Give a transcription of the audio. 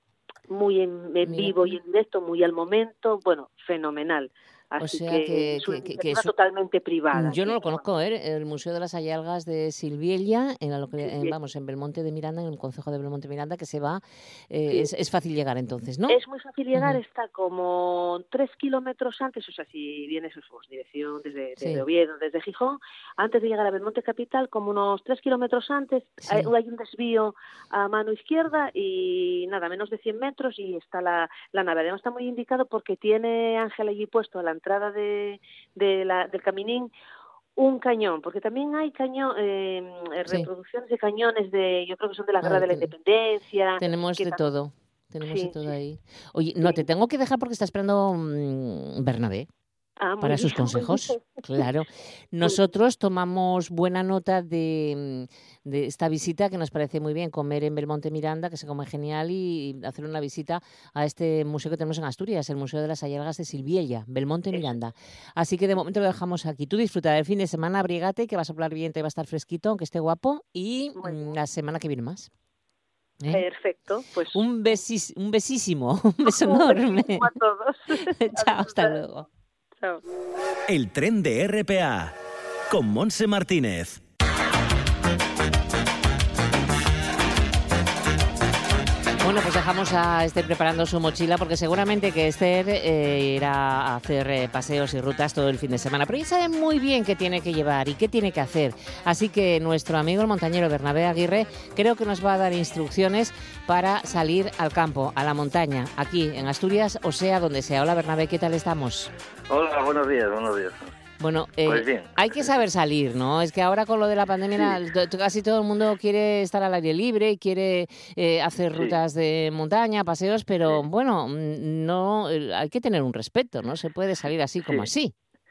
muy en, vivo y en directo muy al momento bueno fenomenal Así sea que, que- es una que- que- totalmente privada. Yo no lo conozco, ¿eh? el Museo de las Ayalgas de Silviella, en la loca- Sí, en- sí. vamos, en Belmonte de Miranda, en el concejo de Belmonte de Miranda, que se va, eh, es, es fácil llegar entonces, ¿no? Es muy fácil llegar, está como tres kilómetros antes, o sea, si vienes pues, dirección desde, desde. Oviedo, desde Gijón, antes de llegar a Belmonte Capital, como unos tres kilómetros antes, hay, hay un desvío a mano izquierda y nada, menos de 100 metros y está la, la nave. Además está muy indicado porque tiene Ángel allí puesto a la entrada de, de la- del caminín un cañón, porque también hay cañón, eh, Sí. reproducciones de cañones de, yo creo que son de la Vale, Guerra de la Independencia. Tenemos de todo, tenemos Sí, de todo sí. ahí. Oye, no, te tengo que dejar porque está esperando mm, Bernabé. Ah, para sus bien, consejos. Claro. Nosotros tomamos buena nota de, mm, de esta visita que nos parece muy bien, comer en Belmonte Miranda, que se come genial, y hacer una visita a este museo que tenemos en Asturias, el Museo de las Ayalgas de Silviella, Belmonte Miranda. Así que de momento lo dejamos aquí. Tú disfruta del fin de semana, abrigate, que va a soplar bien, te va a estar fresquito, aunque esté guapo, y mm, la semana que viene más. ¿eh? Perfecto, pues Un, besis, un besísimo, un beso un enorme. besísimo a todos. Chao, hasta luego. El tren de RPA con Monse Martínez. Pues dejamos a Esther preparando su mochila porque seguramente que Esther eh, irá a hacer eh, paseos y rutas todo el fin de semana. Pero ella sabe muy bien qué tiene que llevar y qué tiene que hacer. Así que nuestro amigo el montañero Bernabé Aguirre creo que nos va a dar instrucciones para salir al campo, a la montaña, aquí en Asturias, o sea, donde sea. Hola Bernabé, ¿qué tal estamos? Hola, buenos días, buenos días. Bueno, eh, Pues bien. hay que saber salir, ¿no? Es que ahora con lo de la pandemia casi todo el mundo quiere estar al aire libre quiere eh, hacer Sí. rutas de montaña, paseos, pero bueno, mm, no, eh, hay que tener un respeto, ¿no? Se puede salir así como así.